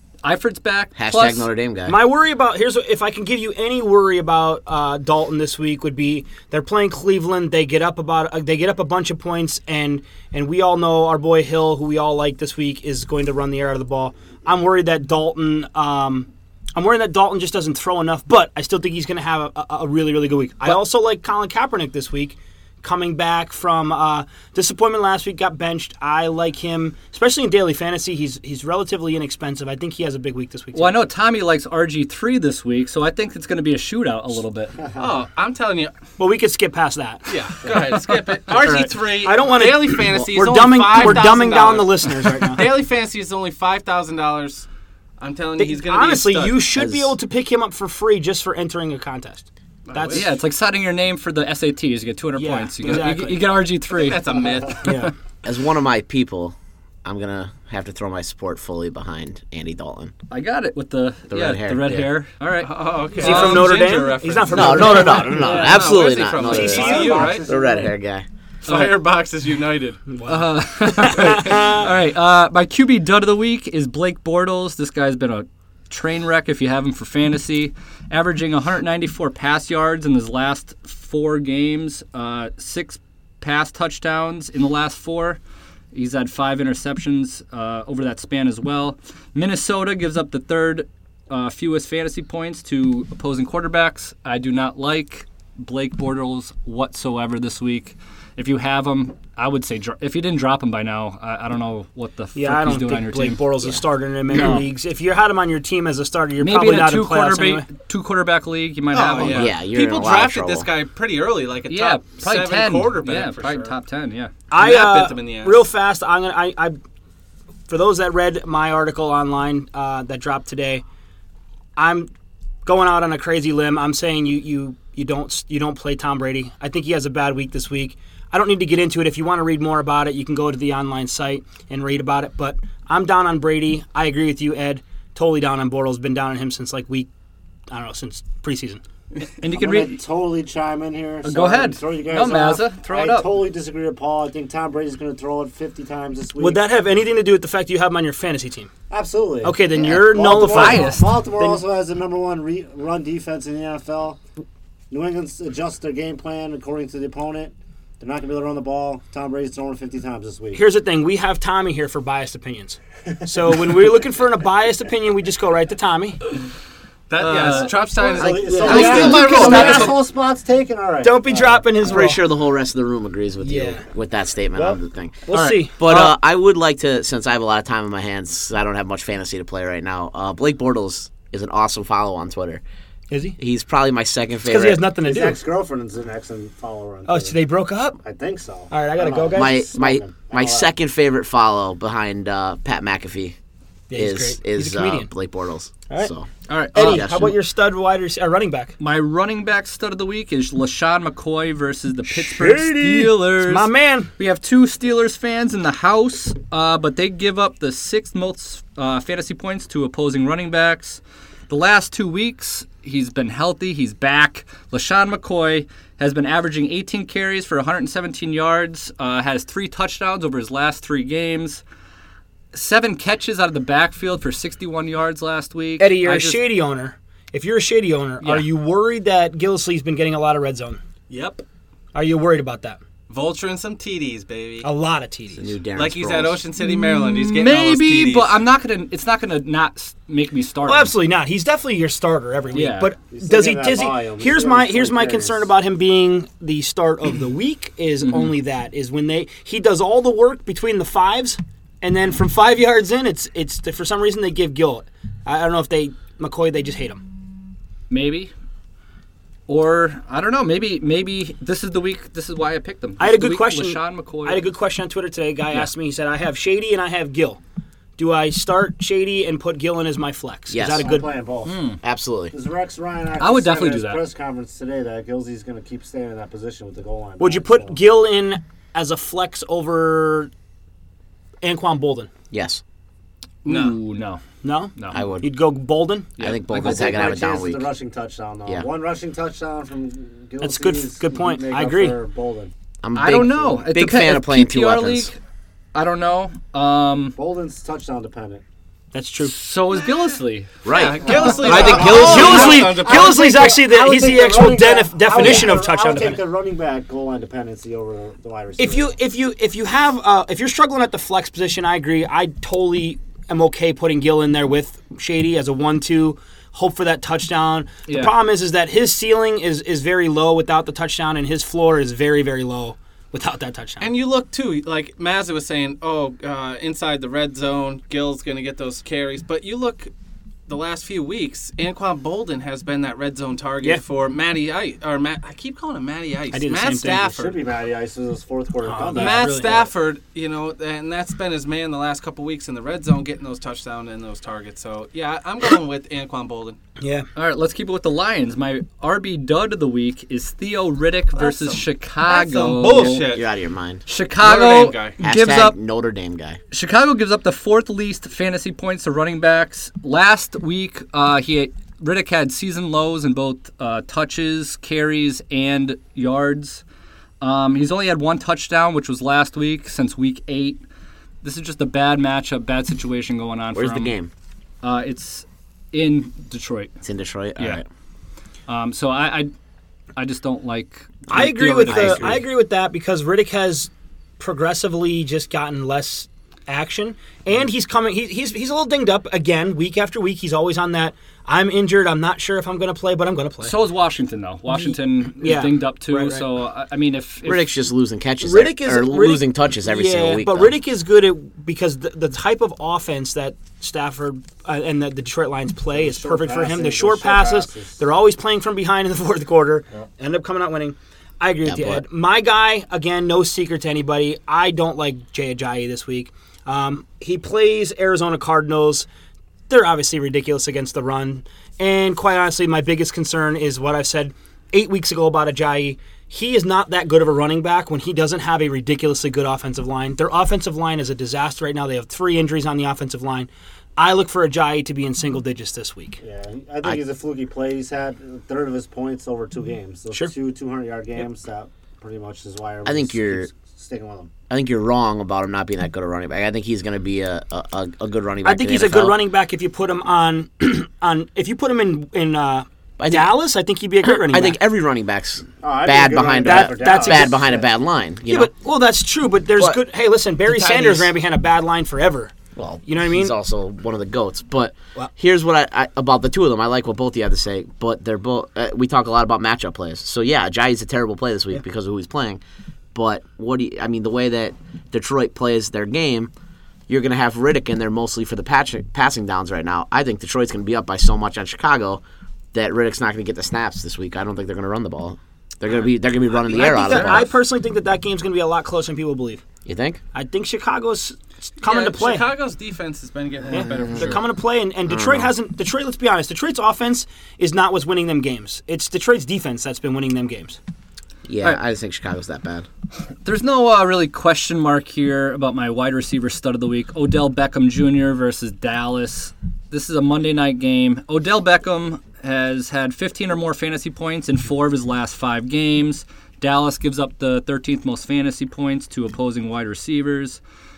Eifert's back. Hashtag plus- Notre Dame guy. My worry about here's what, if I can give you any worry about uh, Dalton this week would be they're playing Cleveland. They get up about uh, they get up a bunch of points, and and we all know our boy Hill, who we all like this week, is going to run the air out of the ball. I'm worried that Dalton. Um, I'm worried that Dalton just doesn't throw enough, but I still think he's going to have a, a- a really really good week. I also like Colin Kaepernick this week. Coming back from uh, disappointment last week, got benched. I like him, especially in daily fantasy. He's he's relatively inexpensive. I think he has a big week this week. Well, I know Tommy likes RG3 this week, so I think it's going to be a shootout a little bit. Oh, I'm telling you. Well, we could skip past that. Yeah, go ahead, skip it. RG3. I don't wanna- Daily fantasy. is We're only dumbing- we're dumbing down the $5,000. listeners right now. Daily fantasy is only five thousand dollars. I'm telling you, he's gonna Honestly, Be a stud. you should be able to pick him up for free just for entering a contest. That's yeah, it's like signing your name for the SATs. You get 200 Yeah, points. You get, exactly. you, get RG3. That's a myth. yeah. As one of my people, I'm gonna have to throw my support fully behind Andy Dalton. I got it with the, The yeah, red hair, The red yeah. hair. All right. Oh, okay. Is he from Notre Dame? He's not from No, Notre Oh, no, no, Dame. no, no, no, Yeah, where's absolutely he not. from? No, no, no, TCU, no. right? The red hair guy. Firebox is united. Uh, all right. Uh, my QB dud of the week is Blake Bortles. This guy's been a train wreck if you have him for fantasy, averaging 194 pass yards in his last four games, uh, six pass touchdowns in the last four. He's had five interceptions uh, over that span as well. Minnesota gives up the third uh, fewest fantasy points to opposing quarterbacks. I do not like Blake Bortles whatsoever this week. If you have him, I would say dro- if you didn't drop him by now, I, I don't know what the Yeah, frick I he's don't doing on your think Blake team. Bortles is starting in many No. leagues. If you had him on your team as a starter, you're Maybe probably in a not two in playoffs quarterback anyway. two quarterback league, you might have Oh, him. People drafted this guy pretty early, like a Yeah, top probably 10. seven quarterback. Yeah, for probably sure. top ten. Yeah. I Matt uh, bit them in the ass. real fast. I'm gonna. I, I for those that read my article online uh, that dropped today, I'm going out on a crazy limb. I'm saying you you you don't you don't play Tom Brady. I think he has a bad week this week. I don't need to get into it. If you want to read more about it, you can go to the online site and read about it. But I'm down on Brady. I agree with you, Ed. Totally down on Bortles. Been down on him since like week. I don't know since preseason. And you can can read- read. I totally chime in here. Go Sorry, ahead. Throw you No, guys Mazza, off. throw it I up. totally disagree with Paul. I think Tom Brady's going to throw it 50 times this week. Would that have anything to do with the fact you have him on your fantasy team? Absolutely. Okay, then you're nullified. Baltimore Then- also has the number one re- run defense in the NFL. New England's adjusts their game plan according to the opponent. They're not going to be able to run the ball. Tom Brady's throwing it 50 times this week. Here's the thing: we have Tommy here for biased opinions. So when we're looking for a biased opinion, we just go right to Tommy. That uh, yes, Tropstein is So- like. so I we was got- still my so role. the asshole Oh, spot's taken. All right. Don't be dropping his. I'm pretty roll. sure the whole rest of the room agrees with Yeah. you with that statement on the thing. we'll All see. But Uh, uh, I would like to, since I have a lot of time on my hands, I don't have much fantasy to play right now. Uh, Blake Bortles is an awesome follow on Twitter. Is he? He's probably my second favorite. because he has nothing to His do. ex girlfriend's an excellent follower. On Oh, so they broke up. I think so. All right, I gotta go, guys. my my my Follow up. second favorite follow behind uh, Pat McAfee Yeah, he's is great. He's is a comedian. uh, Blake Bortles. All right. So All right. Eddie, uh, how about your stud wide receiver, uh, running back? My running back stud of the week is LaShawn McCoy versus the Pittsburgh Steelers. It's my man. We have two Steelers fans in the house, uh, but they give up the sixth most uh, fantasy points to opposing running backs. The last two weeks, he's been healthy. He's back. LaShawn McCoy has been averaging 18 carries for 117 yards, uh, has three touchdowns over his last three games, seven catches out of the backfield for 61 yards last week. Eddie, you're I a just- shady owner. If you're a shady owner, Yeah. are you worried that Gillislee's been getting a lot of red zone? Yep. Are you worried about that? Vulturing some TDs, baby. A lot of TDs. new Darren Like he's at Sproles. Ocean City, Maryland. He's getting all those Maybe, TDs. but I'm not gonna. It's not gonna not s- make me start. Well, absolutely not. He's definitely your starter every week. Yeah. But He's still does he? got that Does he? volume. He's Here's still my got here's my players. concern about him being the start of the week is Mm-hmm. only that is when they he does all the work between the fives, and then from five yards in, it's it's for some reason they give Gillett. I I don't know if they McCoy they just hate him. Maybe. Or I don't know. Maybe maybe this is the week. This is why I picked them. I had a This is the good week question. LaShawn McCoy. I had a good question on Twitter today. A guy Yeah. asked me. He said, "I have Shady and I have Gill. Do I start Shady and put Gill in as my flex? Yes. Is that a I'm good playing both. Hmm. Absolutely. Because Rex Ryan I would actually said definitely in do his that. press conference today that Gilsey's going to keep staying in that position with the goal line. Would you put Gill in as a flex over Anquan Bolden? Yes. No. no. No? No. I would. You'd go Bolden? I think I'll Bolden's not take gonna have my a down chances with week. The rushing touchdown, though. Yeah. One rushing touchdown from Gilsey's That's good- good point. make I up agree. for Bolden. I'm a I big- don't know. It Big depen- fan if of playing two PPR weapons. league, I don't know. Um, Bolden's touchdown dependent. That's true. So is Gillisley. Right. Yeah, Gillislee- I think Oh, Gillisley- touchdown dependent. Gillisley's actually the- I would he's take the actual running def- back- I would definition take of the- touchdown I would take dependent. the running back goal line dependency over the wide receiver. If you if you if you have uh, if you're struggling at the flex position, I agree. I totally am okay putting Gill in there with Shady as a one-two. Hope for that touchdown. Yeah. The problem is is that his ceiling is is very low without the touchdown, and his floor is very very low without that touchdown. And you look too, like Mazza was saying, oh, uh, inside the red zone, Gill's going to get those carries. But you look the last few weeks, Anquan Bolden has been that red zone target Yeah. for Matty Ice. Or Matt, I keep calling him Matty Ice. I did the Matt same thing. Stafford. should be Matty Ice's his fourth Oh, quarter Oh, comeback. Matt Stafford, you know, and that's been his man the last couple weeks in the red zone, getting those touchdowns and those targets. So, yeah, I'm going with Anquan Bolden. Yeah. All right, let's keep it with the Lions. My RB dud of the week is Theo Riddick versus some- Chicago. You're out of your mind. Chicago gives Hashtag up Notre Dame guy. Chicago gives up the fourth least fantasy points to running backs. Last week, uh, he had, Riddick had season lows in both uh, touches, carries, and yards. Um, he's only had one touchdown, which was last week since week eight. This is just a bad matchup, bad situation going on. Where's for the him. game? Uh, it's in Detroit. It's in Detroit. All yeah. right. Um, so I, I, I just don't like. I the agree with Riddick the, this I week. agree with that because Riddick has progressively just gotten less action, and he's coming. He, he's he's a little dinged up again, week after week. He's always on that. I'm injured. I'm not sure if I'm going to play, but I'm going to play. So is Washington though. Washington Yeah. is dinged up too. Right, right. So I, I mean, if, if Riddick's just losing catches. Riddick is or Riddick- losing touches every yeah, single week. But though. Riddick is good at because the, the type of offense that Stafford uh, and the, the Detroit Lions play is short perfect for him. passes, The short, the short passes, passes. they're always playing from behind in the fourth quarter, end up coming out winning. I agree with Yeah, you, but- Ed. My guy, again, no secret to anybody. I don't like Jay Ajayi this week. Um, he plays Arizona Cardinals. They're obviously ridiculous against the run. And quite honestly, my biggest concern is what I've said eight weeks ago about Ajayi. He is not that good of a running back when he doesn't have a ridiculously good offensive line. Their offensive line is a disaster right now. They have three injuries on the offensive line. I look for Ajayi to be in single digits this week. Yeah, I think he's a fluky play. He's had a third of his points over two games. So Sure. two 200 yard games. That pretty much is why everybody think just you're- keeps sticking with him. I think you're wrong about him not being that good a running back. I think he's going to be a, a, a, a good running back. I think in he's the a good NFL. running back if you put him on on if you put him in in uh, Dallas. I think he'd be a great running. I back. think every running back's I'd be Oh, a bad good behind running back a, for that's Dallas. bad behind a bad line. yeah, You know, but well, that's true. But there's But good. Hey, listen, Barry the Sanders Titans- ran behind a bad line forever. well, you know what I mean? He's also one of the goats. But Well- here's what I, I about the two of them. I like what both you had to say, but they're both. Uh, we talk a lot about matchup plays. So yeah, Ajayi's a terrible play this week because of who he's playing. But what do you, I mean? The way that Detroit plays their game, you're going to have Riddick in there mostly for the patch, passing downs right now. I think Detroit's going to be up by so much on Chicago that Riddick's not going to get the snaps this week. I don't think they're going to run the ball. They're going to be they're going to be running the I, air think out of the that, I ball. personally think that that game's going to be a lot closer than people believe. you think? I think Chicago's coming Yeah, to play. Chicago's defense has been getting a lot better for They're sure. coming to play, and, and Detroit hasn't. Detroit, let's be honest, Detroit's offense is not what's winning them games. It's Detroit's defense that's been winning them games. Yeah, I just think Chicago's that bad. There's no uh, really question mark here about my wide receiver stud of the week, Odell Beckham Jr. versus Dallas. This is a Monday night game. Odell Beckham has had 15 or more fantasy points in four of his last five games. Dallas gives up the 13th most fantasy points to opposing wide receivers.